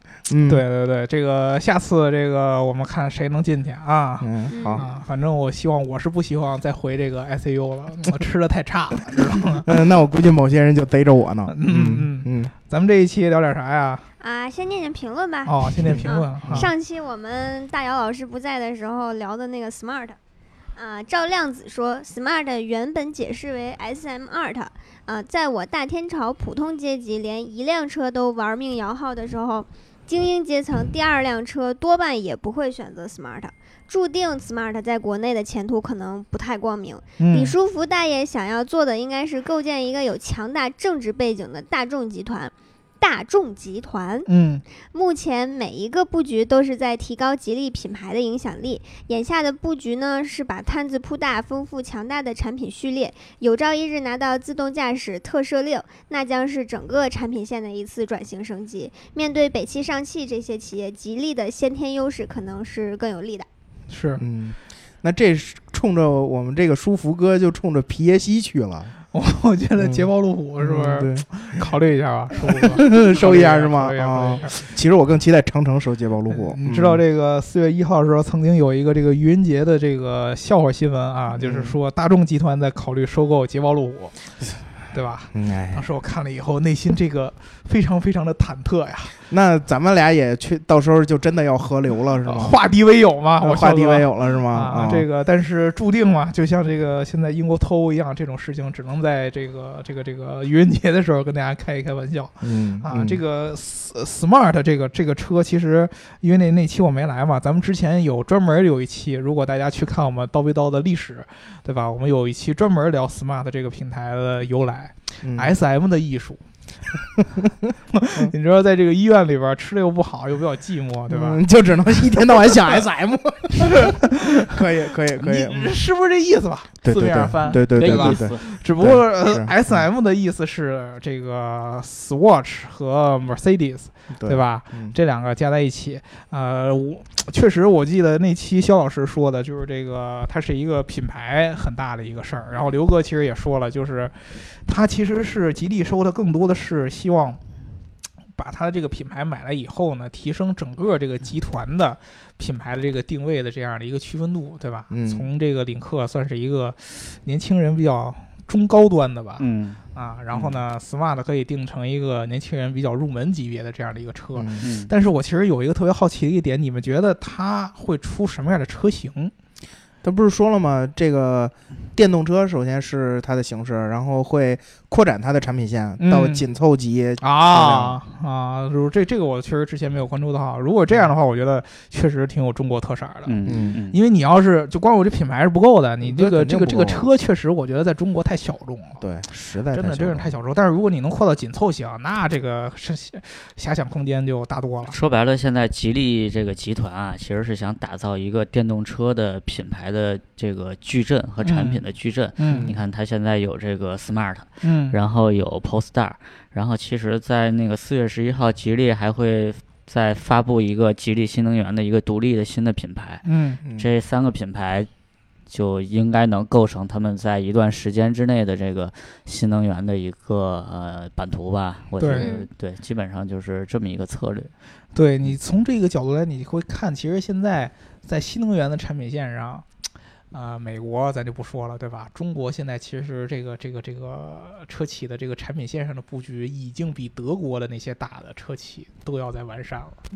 嗯，对，对对，这个下次这个我们看谁能进去啊。嗯，好。啊，反正我希望我是不希望再回这个 ICU 了，我吃的太差了，知道吗？ 嗯，那我估计某些人就逮着我呢。嗯嗯咱们这一期聊点啥呀？啊！先念念评论吧。哦，先念评论啊，上期我们大姚老师不在的时候聊的那个 smart，啊，赵亮子说 smart 原本解释为 SM art，啊，在我大天朝普通阶级连一辆车都玩命摇号的时候，精英阶层第二辆车多半也不会选择 smart，注定 smart 在国内的前途可能不太光明。李嗯书福大爷想要做的应该是构建一个有强大政治背景的大众集团，大众集团。嗯目前每一个布局都是在提高吉利品牌的影响力。眼下的布局呢，是把摊子铺大，丰富强大的产品序列。有朝一日拿到自动驾驶特赦令，那将是整个产品线的一次转型升级。面对北汽、上汽这些企业，吉利的先天优势可能是更有利的。 是嗯，那这是冲着我们这个舒服哥就冲着皮耶西去了，我我觉得捷豹路虎是不是嗯考虑一下吧？是不是对， 收一下是吗？考虑一下考虑啊一，下嗯其实我更期待长城收捷豹路虎。你知道这这个四月一号的时候，曾经有一个这个愚人节的这个笑话新闻啊，就是说大众集团在考虑收购捷豹路虎，对吧？当哎，时我看了以后，内心这个非常非常的忐忑呀，那咱们俩也去，到时候就真的要合流了是吗？化敌为友嘛，哦 我化敌为友友了是吗？哦啊，这个但是注定嘛，就像这个现在英国脱欧一样，这种事情只能在这个这个这个愚人节的时候跟大家开一开玩笑。嗯啊，这个 S- smart 这个这个车，其实因为那那期我没来嘛，咱们之前有专门有一期，如果大家去看我们刀逼刀的历史，对吧？我们有一期专门聊 smart 这个品牌的由来、哎 s m 的艺术。 你知道，在这个医院里边吃的又不好，又比较寂寞，对吧？嗯就只能 一 天到晚想 SM，可以可以可以，嗯你是不是这意思吧？对四对面对翻，对对可对以对意对，思。只不过呃是 S M 的意思是这个 Swatch 和 Mercedes，对对？吧？嗯这两个加在一起，呃，我确实我记得那期肖老师说的，就是这个它是一个品牌很大的一个事儿。然后刘哥其实也说了，就是他其实是吉利收的更多的是希望把它这个品牌买来以后呢，提升整个这个集团的品牌的这个定位的这样的一个区分度，对吧？嗯从这个领克算是一个年轻人比较中高端的吧，嗯啊，然后呢，smart 可以定成一个年轻人比较入门级别的这样的一个车。嗯嗯，但是我其实有一个特别好奇的一点，你们觉得它会出什么样的车型？他不是说了吗？这个电动车首先是它的形式，然后会扩展它的产品线嗯到紧凑级。啊啊，就是这这个我确实之前没有关注到。如果这样的话，我觉得确实挺有中国特色的。嗯嗯嗯因为你要是就光有这品牌是不够的，你这个对肯这定个不这个够车确实我觉得在中国太小众了。对，实在真的，小真是众太小众。但是如果你能扩到紧凑型，那这个是遐想空间就大多了。说白了，现在吉利这个集团啊，其实是想打造一个电动车的品牌的这个矩阵和产品的矩阵。嗯你看，它现在有这个 Smart，嗯然后有 Polestar，然后其实，在那个四月十一号，吉利还会再发布一个吉利新能源的一个独立的新的品牌。嗯嗯这三个品牌就应该能构成他们在一段时间之内的这个新能源的一个呃版图吧。我觉对得嗯对，基本上就是这么一个策略。对你从这个角度来，你会看，其实现在在新能源的产品线上，啊、美国咱就不说了，对吧？中国现在其实这个这个这个车企的这个产品线上的布局，已经比德国的那些大的车企都要在完善了。